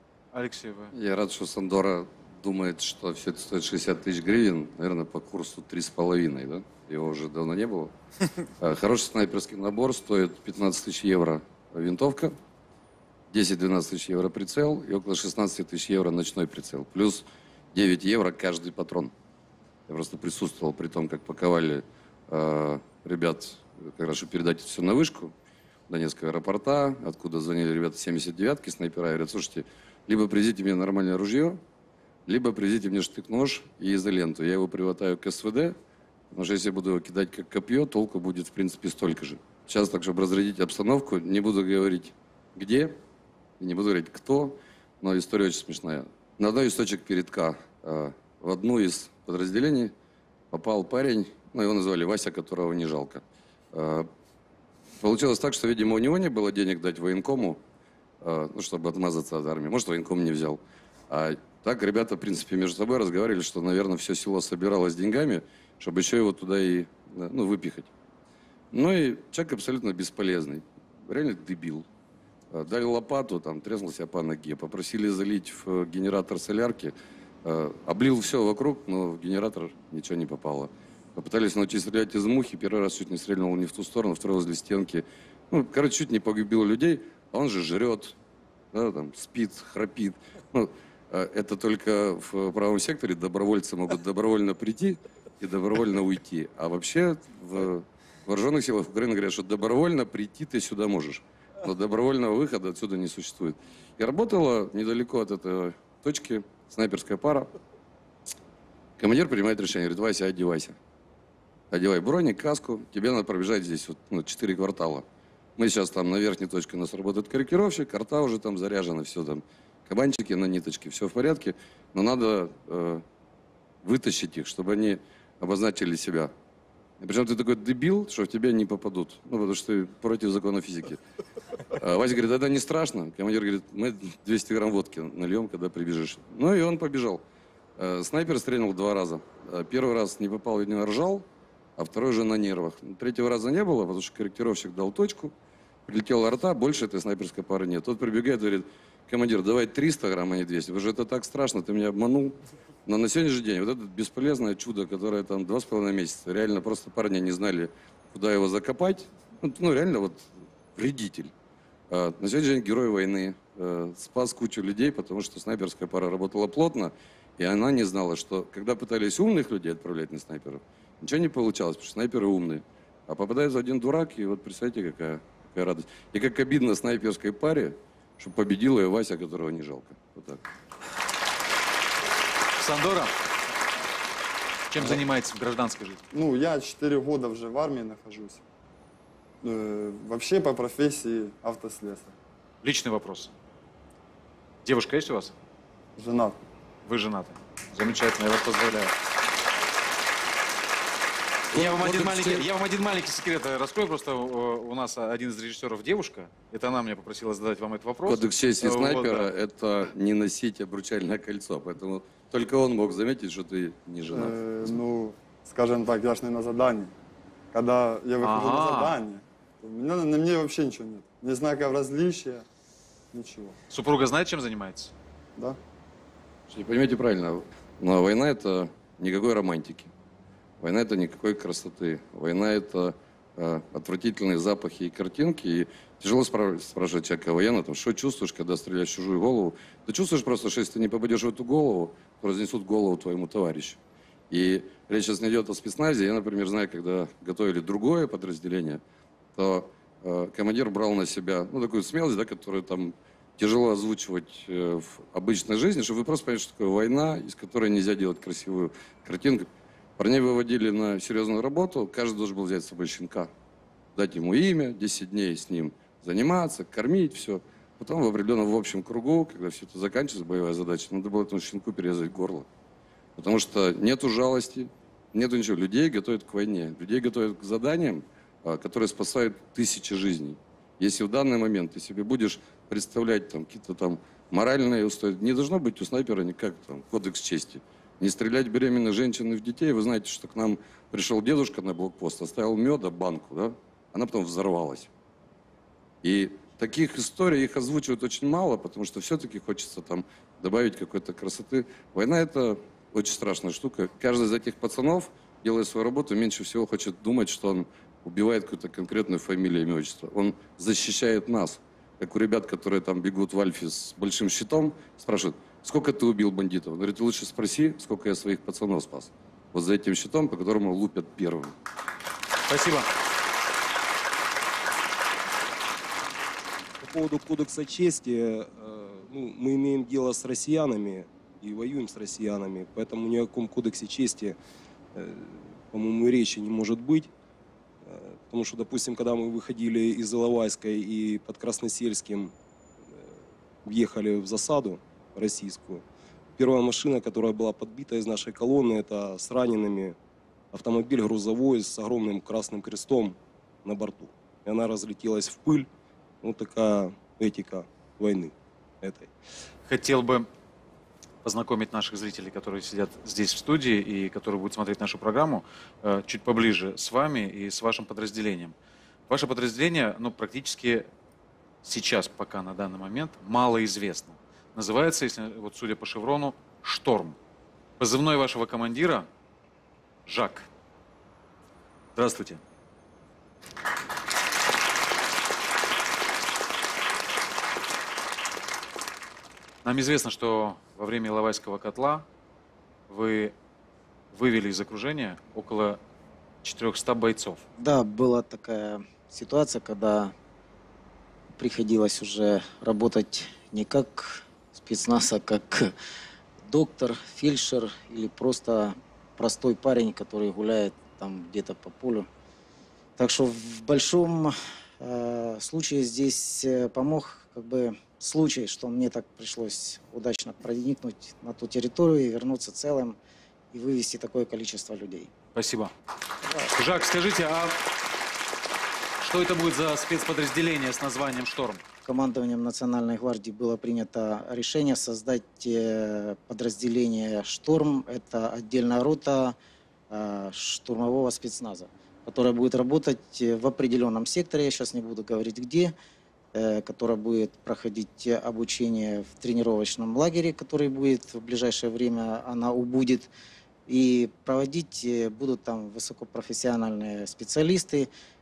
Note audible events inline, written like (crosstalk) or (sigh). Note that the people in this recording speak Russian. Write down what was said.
Олексій, ви? Я рад, що Сандора думает, что все это стоит 60 тысяч гривен, наверное, по курсу 3,5, да? Его уже давно не было. А, (laughs) Хороший снайперский набор стоит 15 тысяч евро винтовка, 10-12 тысяч евро прицел и около 16 тысяч евро ночной прицел. Плюс 9 евро каждый патрон. Я просто присутствовал при том, как паковали э, ребят, как раз, передать это все на вышку Донецкого аэропорта, откуда звонили ребята 79-ки, снайпера, и говорят, слушайте, либо привезите мне нормальное ружье, либо привезите мне штык-нож и изоленту. Я его приватаю к СВД, потому что если я буду его кидать как копье, толку будет, в принципе, столько же. Сейчас, так, чтобы разрядить обстановку, не буду говорить, где, не буду говорить, кто, но история очень смешная. На одной из точек передка э, в одну из подразделений попал парень Ну, его называли Вася, которого не жалко. Э, Получилось так, что, видимо, у него не было денег дать военкому, э, ну, чтобы отмазаться от армии. Может, военком не взял. А так ребята, в принципе, между собой разговаривали, что, наверное, все село собиралось деньгами, чтобы еще его туда и, ну, выпихать. Ну и человек абсолютно бесполезный. Реально дебил. Э, Дали лопату, там, треснул себя по ноге. Попросили залить в э, генератор солярки. Э, Облил все вокруг, но в генератор ничего не попало. Попытались научить стрелять из мухи. Первый раз чуть не стрельнул не в ту сторону, второй возле стенки. Ну, короче, чуть не погубил людей. А он же жрет, да, там, спит, храпит. Ну, это только в правом секторе добровольцы могут добровольно прийти и добровольно уйти. А вообще в вооруженных силах Украины говорят, что добровольно прийти ты сюда можешь. Но добровольного выхода отсюда не существует. И работала недалеко от этой точки снайперская пара. Командир принимает решение, говорит, Вася, одевайся. Одевай броник, каску, тебе надо пробежать здесь вот, ну, 4 квартала. Мы сейчас там на верхней точке у нас работает корректировщик, карта уже там заряжена, все там, кабанчики на ниточке, все в порядке, но надо э, вытащить их, чтобы они обозначили себя. И причем ты такой дебил, что в тебя не попадут, ну, потому что ты против закона физики. А Вася говорит, это не страшно. Командир говорит, мы 200 грамм водки нальем, когда прибежишь. Ну и он побежал. Э, Снайпер стрельнул два раза. Э, Первый раз не попал, видимо, ржал, а второй же на нервах. Третьего раза не было, потому что корректировщик дал точку, прилетела рта, больше этой снайперской пары нет. Тот прибегает говорит, командир, давай 300 грамм, а не 200. Потому что это так страшно, ты меня обманул. Но на сегодняшний день вот это бесполезное чудо, которое там два с половиной месяца, реально просто парни не знали, куда его закопать. Ну, ну, реально вот вредитель. А, На сегодняшний день герой войны э, спас кучу людей, потому что снайперская пара работала плотно, и она не знала, что когда пытались умных людей отправлять на снайперов, ничего не получалось, потому что снайперы умные. А попадается один дурак, и вот представьте, какая, какая радость. И как обидно снайперской паре, что победила и Вася, которого не жалко. Вот так. Сандора, чем занимается в гражданской жизни? Ну, я 4 года уже в армии нахожусь. Э, вообще по профессии автослесарь. Личный вопрос. Девушка есть у вас? Женат. Вы женаты. Замечательно, я вас поздравляю. Я вам, один маленький, я вам один маленький секрет раскрою. Просто э, у нас один из режиссеров девушка. Это она меня попросила задать вам этот вопрос. Кодекс чести Вот, снайпера да. – это не носить обручальное кольцо. Поэтому только он мог заметить, что ты не женат. Э, ну, скажем так, я ж не на задании. Когда я выхожу на Ага. задание, то у меня, на мне вообще ничего нет. Ни знаков различия, ничего. Супруга знает, чем занимается? Да? Не поймите правильно, но война – это никакой романтики. Война – это никакой красоты. Война – это э, отвратительные запахи и картинки. И тяжело спра- спрашивать человека военного, там, что чувствуешь, когда стреляешь в чужую голову. Ты чувствуешь просто, что если ты не попадешь в эту голову, то разнесут голову твоему товарищу. И речь сейчас не идет о спецназе. Я, например, знаю, когда готовили другое подразделение, то э, командир брал на себя, ну, такую смелость, да, которую там тяжело озвучивать э, в обычной жизни, чтобы вы просто поняли, что такое война, из которой нельзя делать красивую картинку. Парней выводили на серьезную работу, каждый должен был взять с собой щенка, дать ему имя, 10 дней с ним заниматься, кормить, все. Потом в определенном в общем кругу, когда все это заканчивается, боевая задача, надо было этому щенку перерезать горло. Потому что нету жалости, нету ничего. Людей готовят к войне, людей готовят к заданиям, а, которые спасают тысячи жизней. Если в данный момент ты себе будешь представлять там какие-то там моральные устои, не должно быть у снайпера никак там кодекс чести. Не стрелять беременных женщин и в детей. Вы знаете, что к нам пришел дедушка на блокпост, оставил меда, банку, да? Она потом взорвалась. И таких историй, их озвучивают очень мало, потому что все-таки хочется там добавить какой-то красоты. Война – это очень страшная штука. Каждый из этих пацанов, делая свою работу, меньше всего хочет думать, что он убивает какую-то конкретную фамилию, имя, отчество. Он защищает нас. Как у ребят, которые там бегут в Альфе с большим щитом, спрашивают, сколько ты убил бандитов? Он говорит, лучше спроси, сколько я своих пацанов спас. Вот за этим щитом, по которому лупят первым. Спасибо. По поводу кодекса чести, э, ну, мы имеем дело с россиянами и воюем с россиянами, поэтому ни о каком кодексе чести, э, по-моему, речи не может быть. Э, Потому что, допустим, когда мы выходили из Иловайской и под Красносельским въехали в засаду российскую, первая машина, которая была подбита из нашей колонны, это с ранеными автомобиль грузовой с огромным красным крестом на борту. И она разлетелась в пыль. Вот такая этика войны этой. Хотел бы познакомить наших зрителей, которые сидят здесь в студии и которые будут смотреть нашу программу, э, чуть поближе с вами и с вашим подразделением. Ваше подразделение, ну, практически сейчас, пока на данный момент, малоизвестно. Называется, если вот судя по шеврону, «Шторм». Позывной вашего командира – Жак. Здравствуйте. Нам известно, что во время Иловайского котла вы вывели из окружения около 400 бойцов. Да, была такая ситуация, когда приходилось уже работать не как спецназ, а как доктор, фельдшер или просто простой парень, который гуляет там где-то по полю. Так что в большом э, случае здесь э, помог как бы случай, что мне так пришлось удачно проникнуть на ту территорию и вернуться целым и вывести такое количество людей. Спасибо. Жак, скажите, а что это будет за спецподразделение с названием «Шторм»? Командованием Национальной гвардии было принято решение создать э, подразделение «Шторм». Это отдельная рота э, штурмового спецназа, которая будет работать э, в определенном секторе, я сейчас не буду говорить где, которая будет проходить обучение в тренировочном лагере, который будет в ближайшее время, она убудет. И проводить будут там высокопрофессиональные специалисты,